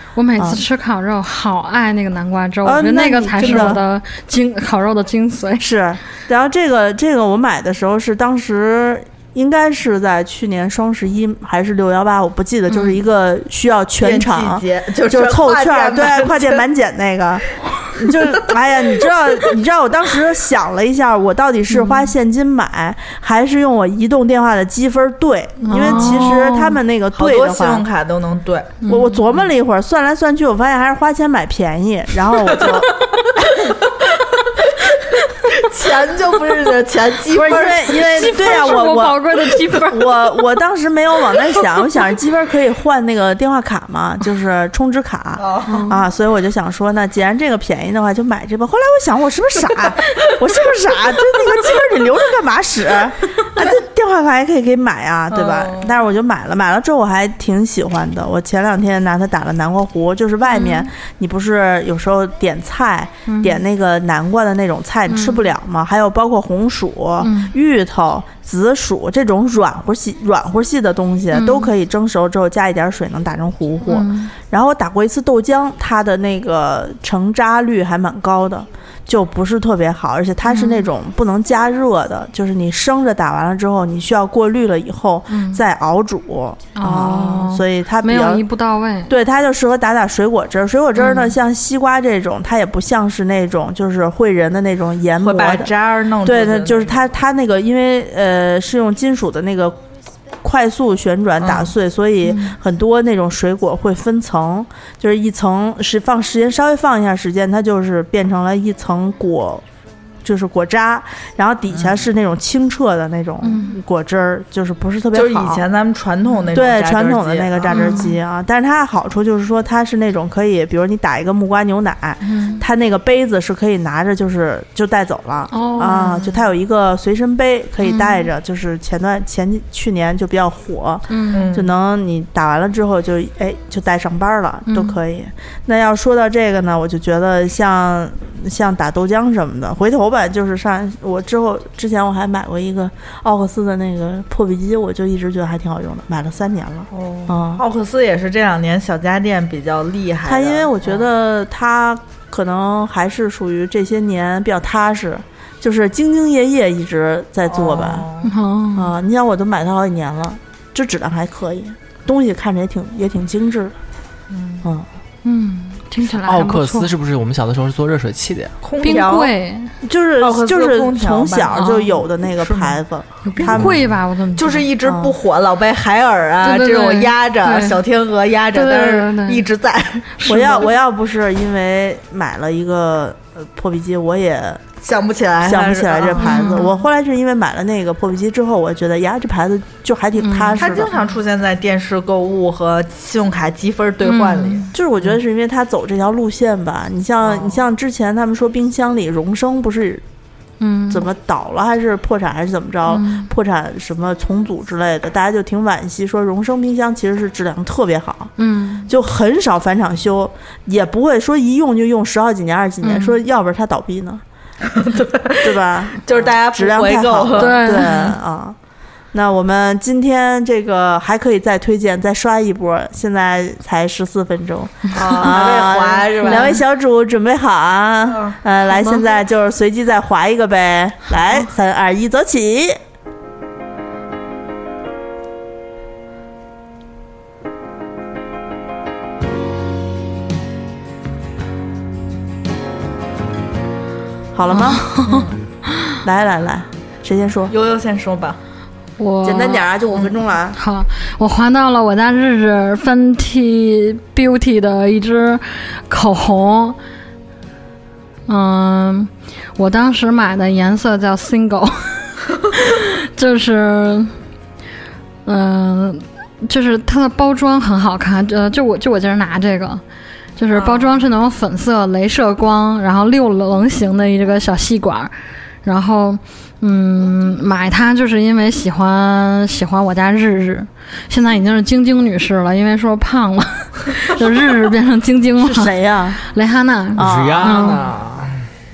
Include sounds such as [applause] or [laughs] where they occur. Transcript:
我每啊次吃烤肉，好爱那个南瓜粥，啊我觉得那那个你才真是的我的精烤肉的精髓。是。然后这个这个我买的时候是当时。应该是在去年双十一还是六幺八，我不记得，就是一个需要全嗯电器场节就是就是凑跨券儿，店对，满跨店满减那个，就是哎呀，你知道，你知道，我当时想了一下，我到底是嗯花现金买，还是用我移动电话的积分兑？因为其实他们那个哦好兑多的信话用，卡嗯都能 [laughs] 兑，我我琢磨了一会儿，算来算去，我发现还是花钱买便宜，然后 [laughs] 我就钱就不 [laughs] 是钱，积不分是因为因为对 [laughs] 呀、是我我宝贵的积分儿。 [laughs] 我我当时没有往那想，我想着积分可以换那个电话卡嘛，就是充值卡、啊，所以我就想说，那既然这个便宜的话，就买这吧。后来我想，我是不是傻？我是不是傻？就那个积分你留着干嘛使？啊，这电话卡也可以给买啊，对吧？但是我就买了，买了之后我还挺喜欢的。我前两天拿它打了南瓜糊，就是外面你不是有时候点菜、点那个南瓜的那种菜，你吃不了吗？还有包括红薯、芋头、紫薯这种软乎系软乎系的东西，都可以蒸熟之后加一点水，能打成糊糊。然后我打过一次豆浆，它的那个成渣率还蛮高的，就不是特别好，而且它是那种不能加热的，嗯就是你生着打完了之后，你需要过滤了以后、再熬煮。嗯哦所以它比没较有一步嗯到位，对，它就适合打打水果汁儿。水果汁儿呢，像西瓜这种，它也不像是那种就是会人的那种研磨会把的。渣儿弄出对，去的那它种，就是它它那个，因为呃是用金属的那个快速旋转嗯打碎，所以很多那种水果会分层，就是一层是放时间稍微放一下时间，它就是变成了一层果。就是果渣，然后底下嗯是那种清澈的那种果汁儿，就是不是特别好。就是以前咱们传统那种对榨汁传统的机那个榨汁机啊，但是它的好处就是说它是那种可以，比如你打一个木瓜牛奶，它那个杯子是可以拿着，就是就带走了、哦啊，就它有一个随身杯可以带着，就是前段前去年就比较火，嗯就能你打完了之后就哎就带上班了、都可以。那要说到这个呢，我就觉得像像打豆浆什么的，回头吧，就是上我之后之前我还买过一个奥克斯的那个破壁机，我就一直觉得还挺好用的，买了三年了。哦，啊，奥克斯也是这两年小家电比较厉害的。嗯它因为我觉得它可能还是属于这些年比较踏实，就是兢兢业业一直在做吧。哦，啊，你想我都买它好几年了，这质量还可以，东西看着也挺也挺精致的。嗯，嗯，听起来还奥不克错斯是不是我们小的时候是做热水器的呀？空冰调啊柜就是奥克斯就是空调从吧啊小就哦有的那个是吗牌 [laughs] 子，冰他们柜吧，我怎么就是知一嗯直不火，老被海尔啊对对这对种压着，对小天鹅压着，对对对对但是对一直在。道 [laughs] 我要是吗我要不是因为买了一个呃破壁机，我也想不起来，想不起来这牌啊子。嗯我后来是因为买了那个破壁机之后，我觉得呀，这牌子就还挺踏实嗯它的。经常出现在电视购物和信用卡积分兑换里。就是我觉得是因为他走这条路线吧。你像、哦你像之前他们说冰箱里荣升不是嗯，怎么倒了，还是破产还是怎么着，嗯破产什么重组之类的，大家就挺惋惜，说荣升冰箱其实是质量特别好。嗯就很少返厂修，也不会说一用就用十好几年、二十几年，嗯说要不然它倒闭 [laughs] 呢，对吧？就是大家不质量回太购好了，对对啊。那我们今天这个还可以再推荐，再刷一波，现在才十四分钟 [laughs] 啊，啊！被划是吧？两位小主准备好嗯啊？呃，来，现在就是随机再划一个呗。来，三二一，走起！好了吗？ [laughs] 来来来，谁先说？悠悠先说吧，我简单点啊，就五分钟了啊。好，我划到了我家日日 Fenty Beauty 的一支口红，嗯，我当时买的颜色叫 Single，就是，嗯、就是它的包装很好看，呃，就我就我今儿拿这个。就是包装是那种粉色镭射光，然后六棱形的一个小细管儿，然后嗯，买它就是因为喜欢喜欢我家日日，现在已经是晶晶女士了，因为说胖了， [laughs] 就日日变成晶晶了。嗯是谁呀？蕾哈娜。啊瑞安娜，